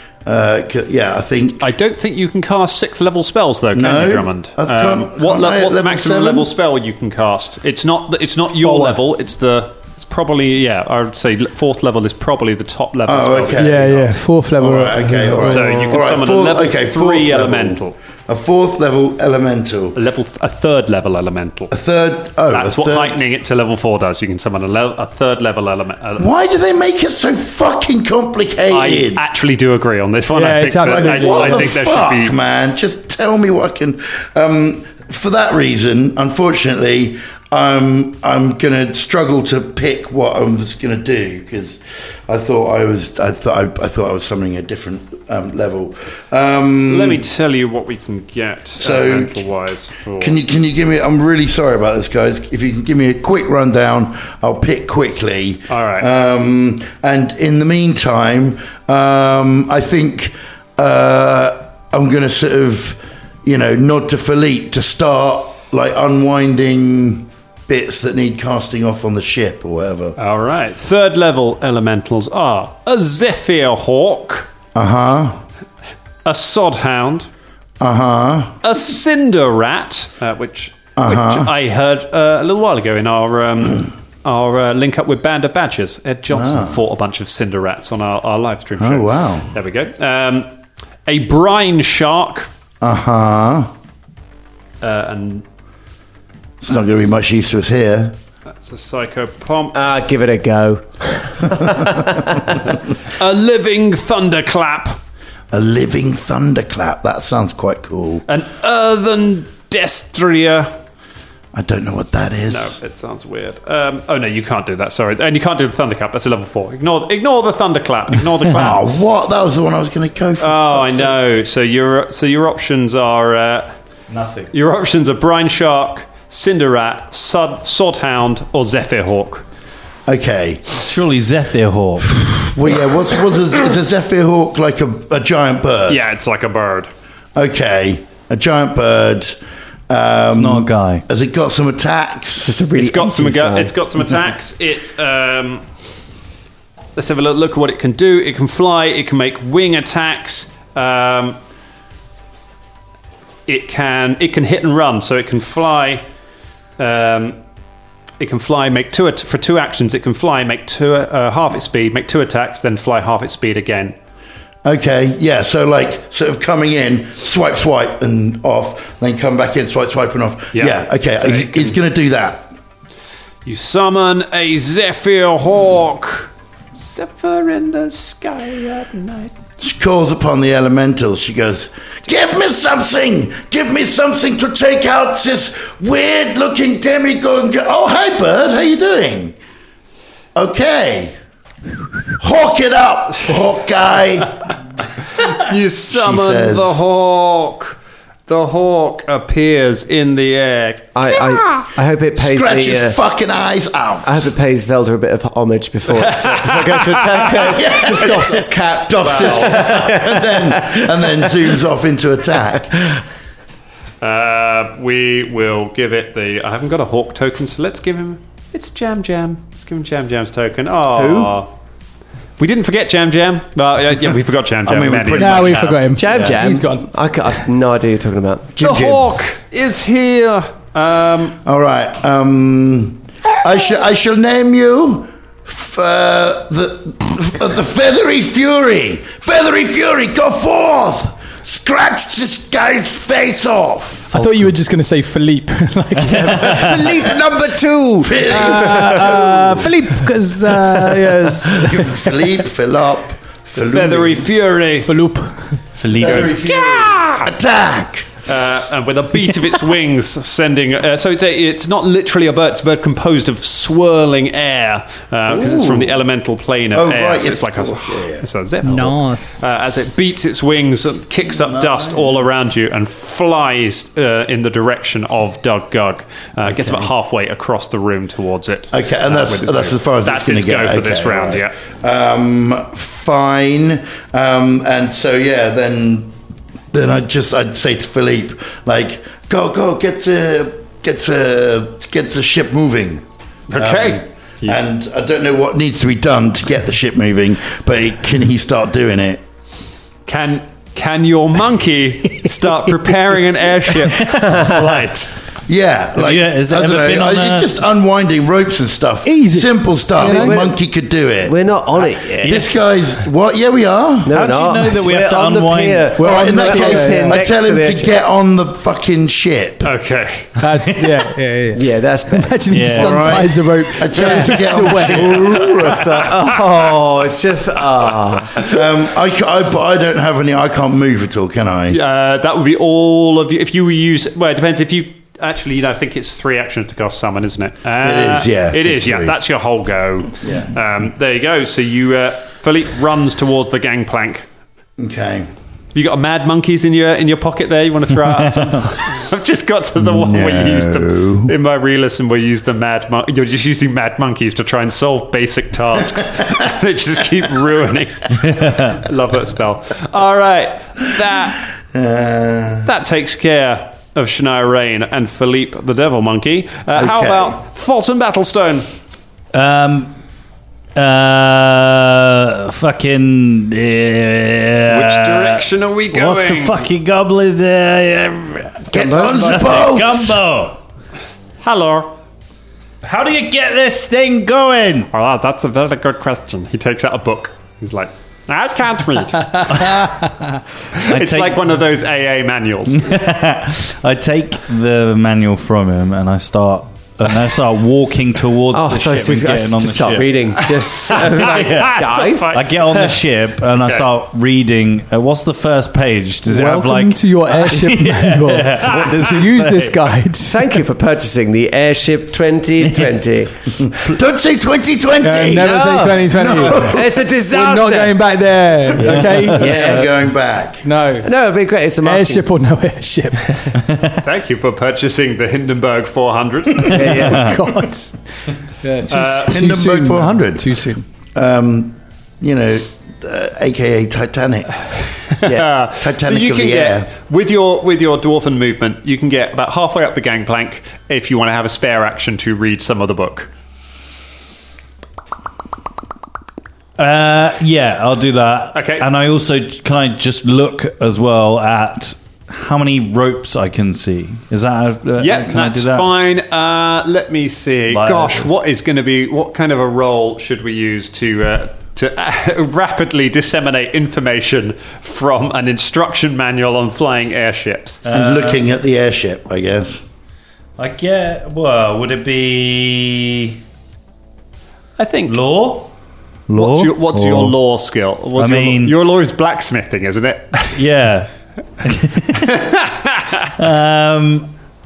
uh, c- yeah. I think I don't think you can cast sixth level spells though, can No. you, Drummond? Um, I can't- can't what I le- at what's the level maximum seven? level spell you can cast? It's not th- it's not your Four. level. It's the it's probably yeah. I would say le- fourth level is probably the top level. Oh, spell. okay. Yeah, yeah. Fourth level. All right, okay, all right. So you can All right, summon a level three elemental. a fourth level elemental, A level th- a third level elemental. a third. Oh, That's a what third- heightening it to level four does. You can summon a, le- a third level element. ele- Why do they make it so fucking I complicated? actually do agree on this one. Yeah, I think it's that- absolutely- I, I what the think there fuck, should be. man? Just tell me what I can. Um, for that reason, unfortunately, I'm I'm gonna struggle to pick what I was gonna do because I thought I was I thought I, I thought I was summoning a different um, level. Um, Let me tell you what we can get So, elemental wise. For Can you can you give me? I'm really sorry about this, guys. If you can give me a quick rundown, I'll pick quickly. All right. Um, and in the meantime, um, I think uh, I'm going to sort of, you know, nod to Philippe to start like unwinding bits that need casting off on the ship or whatever. All right. Third level elementals are a Zephyr Hawk, Uh huh. a Sodhound, Uh huh. a Cinder Rat, uh, which, which I heard uh, a little while ago in our. Um, Our uh, link up with Band of Badgers. Ed Johnson fought a bunch of cinder rats on our, our live stream show. wow. There we go. Um, a brine shark Uh huh. uh, and It's not going to be much use to us here. That's a psychopomp. Ah, give it a go. a living thunderclap. A living thunderclap. That sounds quite cool. An earthen destria. I don't know what that is. No, it sounds weird. Um, oh no, you can't do that. Sorry, and you can't do the thunderclap. That's a level four. Ignore, ignore the thunderclap. Ignore the clap. Oh, what? That was the one I was going to go for. Oh, I know. So your so your options are uh, nothing. Your options are brine shark, cinder rat, sod, sodhound, or zephyr hawk. Okay. Surely Zephyr Hawk. Well, yeah. What's what's a, is a zephyr hawk like a, a giant bird? Yeah, it's like a bird. Okay, a giant bird. Um, Not a guy. Has it got some attacks? It's a really It's got some. 80s Go- guy. it's got some attacks. It um, Let's have a look, look at what it can do. It can fly. It can make wing attacks. Um, it can it can hit and run. So it can fly. Um, it can fly, make two at- for two actions. It can fly, make two uh, half its speed, make two attacks, then fly half its speed again. Okay, yeah, so like sort of coming in, swipe, swipe, and off, then come back in, swipe, swipe, and off. Yeah. Yeah, okay, So he's, it can- he's going to do that. You summon a Zephyr Hawk. Zephyr in the sky at night. She calls upon the elemental. She goes, Give me something! Give me something to take out this weird looking demigod. Oh, hi, bird, how you doing? Okay. Hawk it up, hawk guy. You summon says- the hawk. The hawk appears in the air. I, I, I hope it pays Stretch the. uh, his fucking eyes out. I hope it pays Velder a bit of homage before it, so before it goes to attack. Yeah. Just doffs his cap. Doffs his- and then and then zooms off into attack. Uh, we will give it the. I haven't got a hawk token, so let's give him. It's Jam Jam. Let's give him Jam Jam's token. Oh. We didn't forget Jam Jam. Well, yeah, yeah, we forgot Jam Jam. mean, we Mandy. pretty No, we forgot him. Jam Jam. He's gone. I, ca- I have no idea what you're talking about. the hawk is here. Um, All right. Um, I shall I shall name you f- uh, the f- the feathery fury. Feathery fury, go forth. Scratch this guy's face off. I thought you were just going to say Philippe. like, Philippe number two. Philippe, uh, Philippe, because uh, yes, Philippe, Philop, Feathery Fury. Philippe. Felipe. attack. uh, and with a beat of its wings, sending. Uh, so it's a, it's not literally a bird. It's a bird composed of swirling air because it's from the elemental plane of Oh, air. right, so it's yes, like a, of course, yeah, yeah. it's a zephyr. Nice. Uh, as it beats its wings, and kicks up dust all around you, and flies uh, in the direction of Doug Gug. Uh, Gets about halfway across the room towards it. Okay, and uh, that's with its that's move. as far as that's it's going its to go go for this round. Yeah. Um, fine. Um, and so yeah, then then I just I'd say to Philippe like, go go get to get to get the ship moving. Okay. Um, And I don't know what needs to be done to get the ship moving, but it- can he start doing it? Can can your monkey start preparing an airship for flight? Yeah, like yeah, has it I don't ever know, been on I- a- just unwinding ropes and stuff. Easy. simple stuff. Yeah. The monkey could do it. We're not on it yet. This guy's what? Yeah, we are. No, How do you not. know that we We're have to on unwind? The pier. Well, All right, on in the that pier, case, yeah, yeah. I Next tell to him the to edge. get on the fucking ship. Okay. That's yeah, yeah, yeah. Yeah, that's better. Imagine he just Yeah. unties the rope. I tell him to get on the ship. It's like, oh, it's just ah. Um, I, ca- I, but I don't have any. I can't move at all, can I? Uh, that would be all of you. If you use, well, it depends. If you actually, you know, I think it's three actions to cast summon, isn't it? Uh, It is, yeah. It is, It's yeah. three. That's your whole go. Yeah. Um, there you go. So you, uh, Philippe runs towards the gangplank. Okay. You got a mad monkeys in your in your pocket there. You want to throw out? some- I've just got to the one where you used the in my re-listen where you use the mad. Mon- you're just using mad monkeys to try and solve basic tasks. they just keep ruining. Love that spell. All right, that Uh. that takes care of Shania Rain and Philippe the Devil Monkey. Uh, How Okay. about Fulton Battlestone? Um, uh, fucking. Uh, Which direction are we going? What's the fucking goblin? Uh, Get on the that's it, boat. Gumbo. Hello. How do you get this thing going? Oh, that's a very good question. He takes out a book. He's like, I can't read. I it's take, like one of those AA manuals. I take the manual from him and I start and I start walking towards Oh, the I thought ship she and was getting going on to the start ship. reading. Just like, guys. I get on the ship and I start reading. Uh, what's the first page? Does it Welcome have like to your airship manual. To use this guide. Thank you for purchasing the Airship 2020. Don't say 2020. Uh, never say 2020. it's a We're disaster. not going back there. Okay. Yeah, I'm going back. No. no, it'd be great. It's a marketing. Airship or no airship? Thank you for purchasing the Hindenburg 400. God. Yeah, too, too Hindenburg soon. 400. Too soon. Um, you know, uh, aka Titanic. Titanic Uh, so you of can the get air. with your with your dwarven movement, you can get about halfway up the gangplank if you want to have a spare action to read some of the book. Uh, yeah, I'll do that. Okay. And I also can I just look as well at how many ropes I can see. Is that uh, Yep, can I do that's that? fine. Uh, let me see. Like- Gosh, what is going to be? What kind of a role should we use to uh, to rapidly disseminate information from an instruction manual on flying airships? and looking at the airship, I guess. I get. Well, would it be I think. law? Law. What's your, what's Or- your law skill? What's I your- mean- your law is blacksmithing, isn't it? Yeah. um.